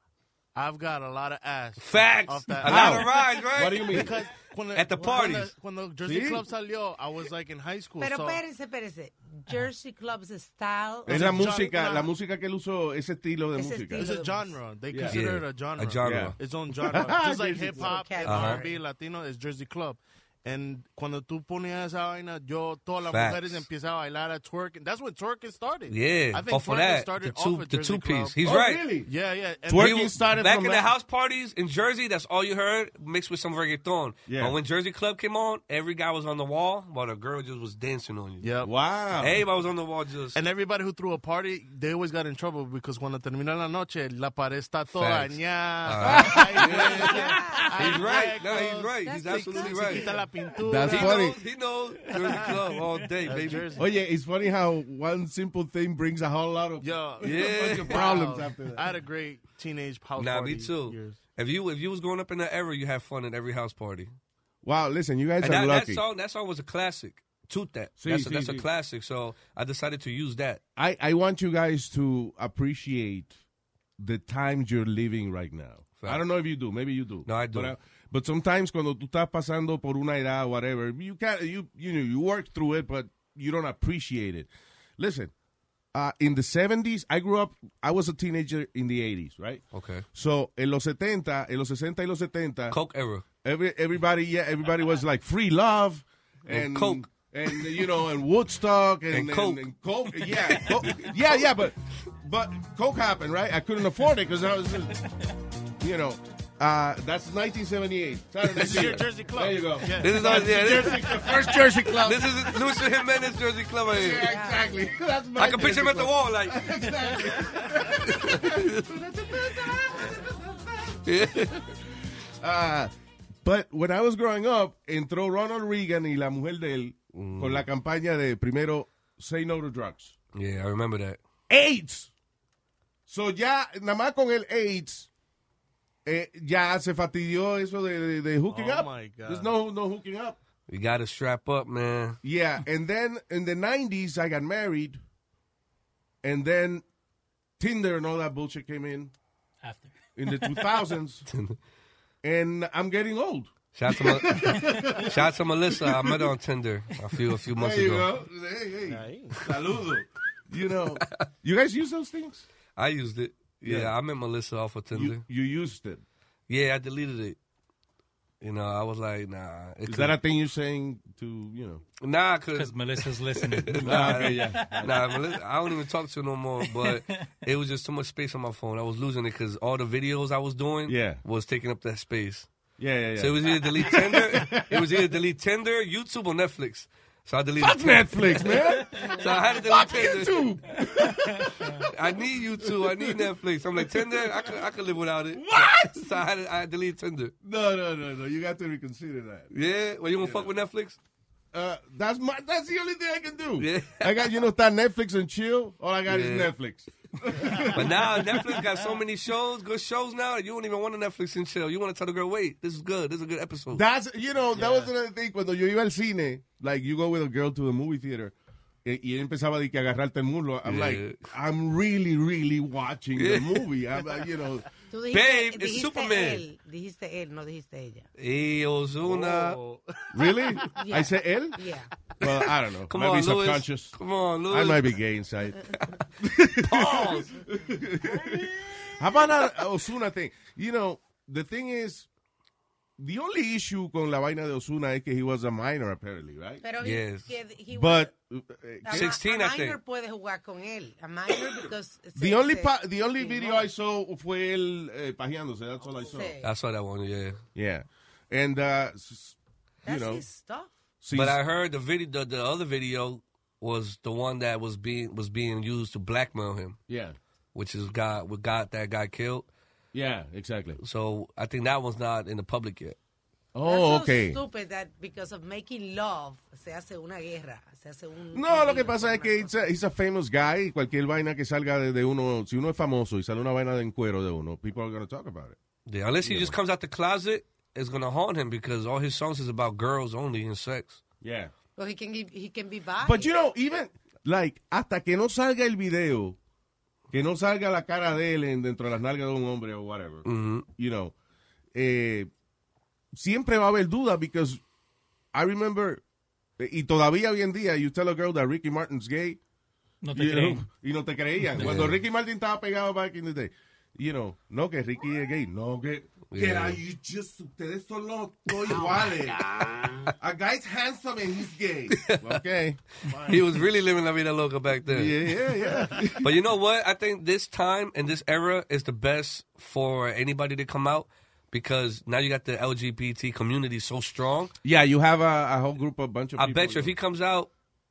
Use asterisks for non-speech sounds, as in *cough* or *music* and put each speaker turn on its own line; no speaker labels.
I've got a lot of ass.
facts.
Off
A
that
lot
How?
of rides, right?
What do you mean?
Because cuando-
At the parties.
Cuando, cuando Jersey
Sí.
Club salió, I was like in high school.
Pero
so
espérense, espérense. Jersey Club's style.
Es la
It's a
música,
genre.
la música que él usó, ese estilo de
Ese
música.
It's
estilo.
a genre. They
Yeah.
consider
Yeah.
it a genre.
A genre.
Yeah.
*laughs*
It's own genre. Just like
Jersey
hip hop,
Club.
Ajá.
R&B, Latino, it's Jersey Club. And cuando tú ponías esa vaina, yo, todas las
Facts.
mujeres empezaban a bailar a twerk. And that's when twerking started.
Yeah,
I think
off of
twerking
that, the
started
two,
off of
the
Jersey
two
Club.
piece. He's
Oh,
right.
really?
Yeah, yeah. And
Twerking
we-
started
Back
from
in
that.
the house parties in Jersey, that's all you heard mixed with some reggaeton.
Yeah.
But when Jersey Club came on, every guy was on the wall, while the girl just was dancing on you.
Yep.
Wow.
Everybody was on the wall just.
And everybody who threw a party, they always got in trouble because cuando termina la noche, la pared está toda
Facts.
dañada.
he's
He's
right. No, he's right. he's
That's
*laughs* absolutely
because-
right.
Quita la pintura.
That's
He
funny.
knows, he knows Jersey Club all day,
That's
baby.
Jersey.
Oye, it's funny how one simple thing brings *laughs* a whole lot of
Yo,
Yeah.
problems after that.
I had a great teenage house
Nah,
party.
me too.
*laughs*
years.
If you if you was growing up in that era, you had fun at every house party.
Wow, listen, you guys
And
are
that, that
lucky.
song, that song was a classic. Toot that.
Sí,
that's a,
sí,
that's a
sí.
classic. So I decided to use that.
I, I want you guys to appreciate the times you're living right now.
Facts.
I don't know if you do. Maybe you do.
No, I do.
But, uh, but sometimes cuando tú estás pasando por una edad, whatever, you can you you know you work through it, but you don't appreciate it. Listen, uh, in the 70s, I grew up. I was a teenager in the 80s, right?
Okay.
So en los 70, en los 60 y los 70,
Coke era.
Every, everybody, yeah, everybody was like free love and,
Coke.
and you know, and Woodstock and,
And Coke.
and Coke. Yeah, Coke. yeah, yeah. But but Coke happened, right? I couldn't afford it because I was, just, you know, uh, that's 1978. Saturday
This is your
Night.
Jersey Club.
There you go.
Yeah.
This is all, yeah, this,
The first Jersey Club.
this is Lucio Jimenez Jersey Club. Right here.
yeah, exactly. *laughs* That's my
I can picture him
Jersey
at the
Club.
wall, like.
Uh, but when I was growing up, entró Ronald Reagan y la mujer de él con
Mm.
la campaña de primero say no to drugs.
Yeah, I remember that.
AIDS. So ya, nada más con el AIDS, eh, ya se fastidió eso de, de- de hooking
Oh
up.
my God.
There's no, no hooking up.
You gotta strap up, man.
Yeah, and then in the 90s, I got married. And then Tinder and all that bullshit came in
After.
in the
*laughs*
2000s. and I'm getting old.
Shout to, Mel- *laughs* shout to Melissa. I met her on Tinder a few a few months
There you
ago.
go. Hey, hey. Saludo. You know, you guys use those things?
I used it. Yeah,
Yeah.
I met Melissa off of Tinder.
You, you used it.
Yeah, I deleted it. You know, I was like, nah. It
Is
could-
that a thing you're saying to, you know?
nah, cause
Because
*laughs*
Melissa's listening.
*laughs* nah, nah, Melissa, I don't even talk to her no more. But it was just too much space on my phone. I was losing it because all the videos I was doing
Yeah.
was taking up that space.
Yeah, yeah, yeah.
So it was either delete Tinder, it was either delete Tinder, YouTube, or Netflix. So I
*laughs*
deleted
Fuck
Tinder.
Netflix, man.
So I had to delete Tinder.
YouTube.
I need YouTube. I need Netflix. I'm like Tinder. I could, I could live without it. What? So I had to, I deleted Tinder.
No, no, no, no. You got to reconsider that.
Yeah. Well, you gonna fuck with Netflix?
Uh, that's my. That's the only thing I can do.
Yeah.
I got you know that Netflix and chill. All I got is
Yeah.
Netflix.
But now Netflix got so many shows, good shows now. that You don't even want a Netflix and chill. You want to tell the girl, wait, this is good. This is a good episode.
That's you know that was another thing. Cuando yo iba al cine, like you go with a girl to the movie theater. eh, Y él empezaba de que agarrarte el muslo. I'm
Yeah.
like, I'm really, really watching the
*laughs*
movie. I'm like, you know,
Tú dijiste,
Babe, it's
dijiste
Superman.
él, dijiste él, no dijiste ella.
hey, Ozuna.
Oh. really? I
Yeah.
said él?
Yeah.
Well, I don't know.
Come
might
on,
be
Louis.
subconscious.
Come on, Louis.
I might be gay inside. *laughs* How about that Osuna thing? You know, the thing is, the only issue con la vaina de Osuna es que he was a minor, apparently, right?
Pero
Yes.
he, que- he
But uh,
was- a ma-
16,
a
I
minor
think.
puede jugar con él. A minor because
the
se-
only
se-
pa- the only
sí,
video
no.
I saw fue él eh, pajeándose. That's all I saw.
Sí.
I saw that one. Yeah.
Yeah, and uh, s- you
That's
know,
his stuff.
since-
But I heard the video, the, the other video was the one that was being was being used to blackmail him,
yeah,
which is God, with God that got killed.
yeah, exactly.
So I think that one's not in the public yet.
Oh,
That's
okay.
So stupid that because of making love se hace una guerra, se hace un.
No, lo que
conflicto,
pasa es
una
que he's
cosa.
a, he's a famous guy. y Cualquier vaina que salga de, de uno, si uno es famoso y sale una vaina de en cuero de uno, people are going to talk about it.
Yeah, unless he just comes out the closet, it's gonna haunt him because all his songs is about girls only and sex.
Yeah.
But he can, give- he can be bi.
But you know, even, like, hasta que no salga el video, que no salga la cara de él en- dentro de las nalgas de un hombre o whatever, you know, eh, siempre va a haber duda because I remember, eh, y todavía hoy en día, you tell a girl that Ricky Martin's gay,
No te
you
creen.
know, y no te creían. Cuando Ricky Martin estaba pegado back in the day, you know, no que Ricky es gay, no que... Que
Yeah.
la- you just- ustedes son los dos iguales. A guy's handsome and he's gay. *laughs* Okay.
*laughs* He was really living la vida loca back then.
Yeah, yeah, yeah.
But you know what? I think this time and this era is the best for anybody to come out because now you got the LGBT community so strong.
Yeah, you have a, a whole group of bunch of
I
people.
bet you if he comes out,